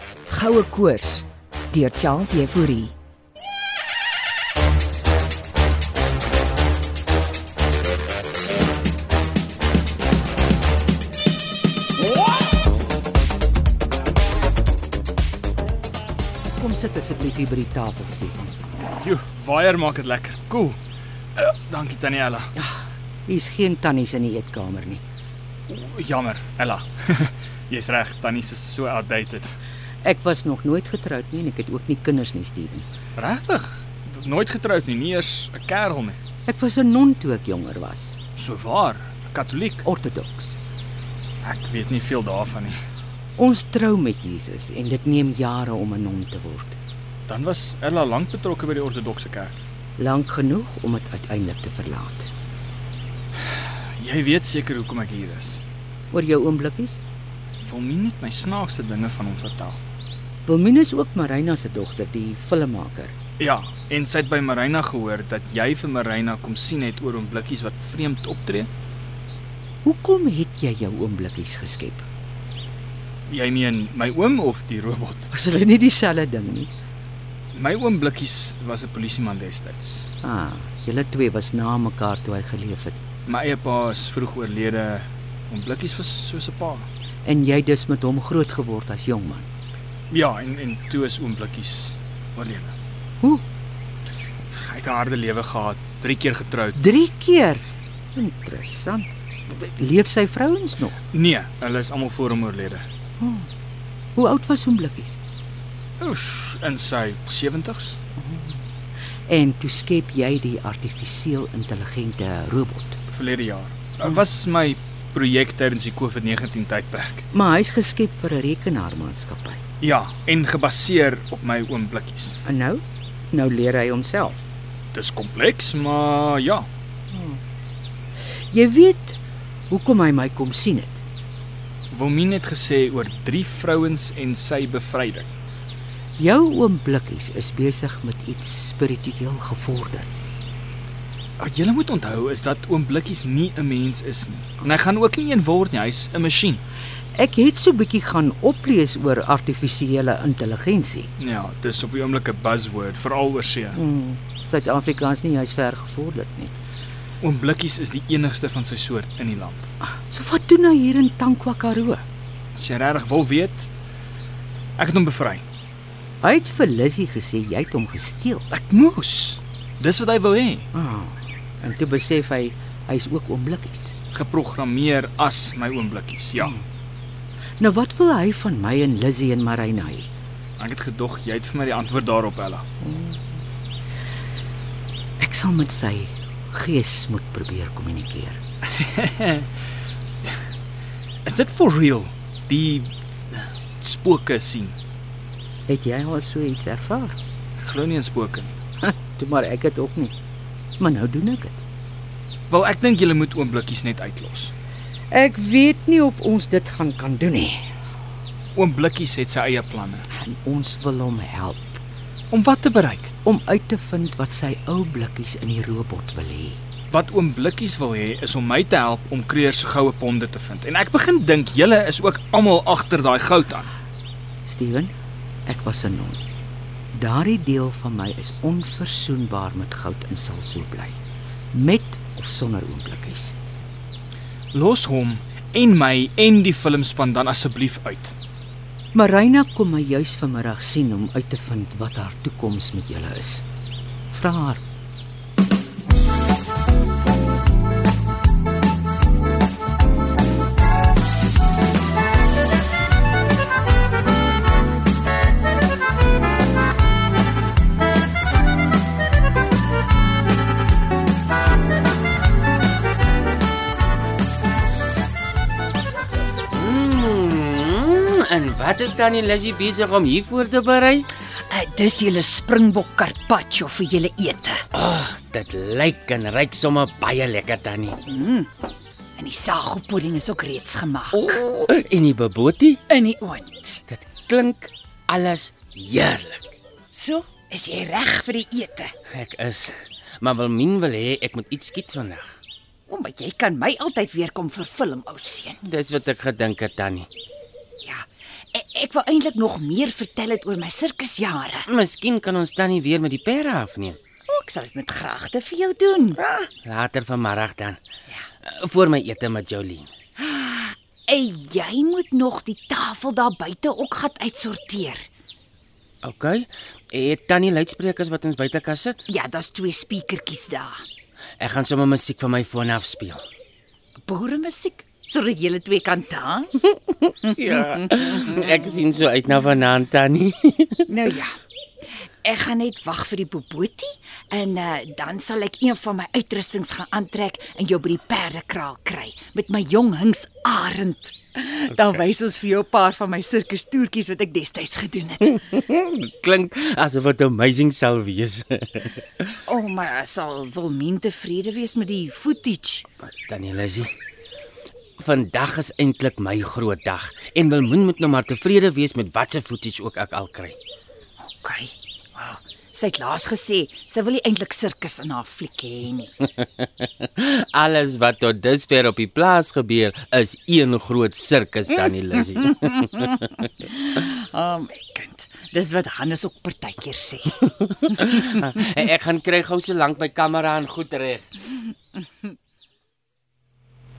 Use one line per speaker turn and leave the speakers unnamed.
Goue Koors deur Charles Euphorie.
Kom sit asseblief hier by die tafel, Stefan.
Jo, waier maak dit lekker. Cool. Uh, dankie tannie Ella.
Hier's geen tannies in die eetkamer nie.
O, Jammer, Ella. Jy's reg, tannies is so outdated.
Ek was nog nooit getroud nie en ek het ook nie kinders nie, Steven.
Regtig? Nooit getroud nie, nie eers 'n kerel nie.
Ek was 'n non toe ek jonger was,
So waar, Katoliek.
ortodoks.
Ek weet nie veel daarvan nie.
Ons trou met Jesus en dit neem jare om 'n non te word.
Dan was Ella lank betrokke by die ortodokse kerk.
Lank genoeg om dit uiteindelik te verlaat.
Jy weet seker hoekom ek hier is.
Oor jou oomblikkies?
Wil nie net my snaakse dinge van hom vertel.
Wilmien is ook Marina se dogter, die filmmaker.
Ja, en sy het by Marina gehoor dat jy vir Marina kom sien het oor hom blikkies wat vreemd optree.
Hoekom het jy jou oomblikkies geskep?
Jy meen my oom of die robot?
Was hulle nie dieselfde ding nie?
My oom Blikkies was 'n polisieman destyds.
Ah, julle twee was na mekaar toe hy geleef het.
My eie pa is vroeg oorlede. Oom Blikkies was soos 'n pa.
En jy dus met hom groot geword as jong man.
Ja, en en toe is oom Blikkies oorlede.
Hoe?
Hy het 'n harde lewe gehad, 3 keer getroud.
3 keer. Interessant. Leef sy vrouens nog?
Nee, hulle is almal voor hom oorlede.
Oh. Hoe oud was hom blikkies?
Oes, in sy 70s.
En toe skep jy die artifisieel intelligente robot.
Verlede jaar. Dit was my projek tydens die COVID-19 tydperk.
Maar hy's geskep vir 'n rekenaarmaatskappy.
Ja, en gebaseer op my oom Blikkies.
En nou? Nou leer hy homself.
Dis kompleks, maar ja,
Jy weet hoekom hy my kom sien het.
Wilmien het gesê oor drie vrouens en sy bevryding.
Jou oom blikkies is besig met iets spiritueel gevorder.
Wat jy moet onthou is dat oom Blikkies nie 'n mens is nie. En hy gaan ook nie een word nie, hy's 'n masjien.
Ek het so bietjie gaan oplees oor artifisiële intelligensie.
Ja, dis op die oomblik 'n buzzword veral oor see.
Hmm. Suid-Afrika is nie juis ver gevorderd nie.
Oom Blikkies is die enigste van sy soort in die land.
So wat doen hy hier in Tankwa Karoo?
As jy regtig wil weet, ek het hom bevry.
Hy het vir Lissy gesê jy het hom gesteel.
Ek moes. Dis wat hy wou hê.
Ah. En toe besef hy hy's ook oomblikkies.
Geprogrammeer as my oom Blikkies. Ja.
Nou wat wil hy van my en Lissy en Marina hê?
Ek het gedog jy het vir my die antwoord daarop, Ella.
Ek sal met sy gees moet probeer kommunikeer.
Is dit for real? Die spooke sien.
Het jy al so iets ervaar?
Ek Glo nie in spooke nie.
Toe maar ek het ook nie. Maar nou doen ek dit.
Wel, ek dink jy moet oom Blikkies net uitlos.
Ek weet nie of ons dit gaan kan doen nie.
Oom Blikkies het sy eie planne
En ons wil hom help
om wat te bereik.
om uit te vind wat sy ou blikkies in die robot wil hê.
Wat oom Blikkies wil hê is om my te help om Kreur se goue ponde te vind. En ek begin dink julle is ook almal agter daai goud aan.
Steven, ek was 'n non. Daardie deel van my is onverzoenbaar met goud en sal so bly. Met of sonder oomblikkies.
Los hom en my en die filmspan dan asseblief uit.
Marina kom my juis vanmiddag sien om uit te vind wat haar toekoms met julle is. Vra haar.
Mm, en wat is dan die Lizzie besig om hier voor te berei?
Uh, dis julle springbok carpaccio vir julle ete.
Ag, oh, dit lyk en ryk sommer baie lekker tannie.
Mm. En die sago pudding is ook reeds gemaak
O, oh, en die baboti,
in die oond.
dit klink alles heerlik.
So, is jy reg vir die ete?
Ek is maar wil min wil hê ek moet iets skiet vandag.
Omdat jy kan my altyd weer kom verfilm, ou seun.
Dis wat ek gedink het tannie.
Ja. En, Ek wou eintlik nog meer vertel het oor my sirkusjare.
Miskien kan ons tannie weer met die perde afneem.
O, ek sal dit met graagte vir jou doen.
Later vanmiddag dan. Ja. Voor my ete met Jolene.
En jy moet nog die tafel daar buite ook gat uitsorteer.
OK. Het tannie luidsprekers wat ons buite kan sit?
Ja, daar's twee speakertjies daar.
Ek gaan sommer musiek van my foon af speel.
Boere musiek sodat julle twee kan dans.
Ja. Ek sien so uit na vanaand tannie.
nou ja. Ek gaan net wag vir die bobotie en uh, dan sal ek een van my uitrustings gaan aantrek en jou by die perdekraal kry met my jong hings arend. Okay. Dan wys ons vir jou 'n paar van my sirkustoertjies wat ek destyds gedoen het.
Klink asof dit amazing sal wees.
o, oh, maar sal Wilmien tevrede wees met die footage.
Tannie Lizzie. Vandag is eintlik my groot dag en Wilmoen moet nou maar tevrede wees met watse footage ook ek al kry.
OK. Wow. Sy het laas gesê sy wil nie eintlik sirkus in haar fliek hê nie.
Alles wat tot dusver op die plaas gebeur is een groot sirkus tannie Lizzie.
O, oh, my kind. Dis wat Hannes ook partykeer sê.
ek gaan kry gou so lank my kamera en goed reg.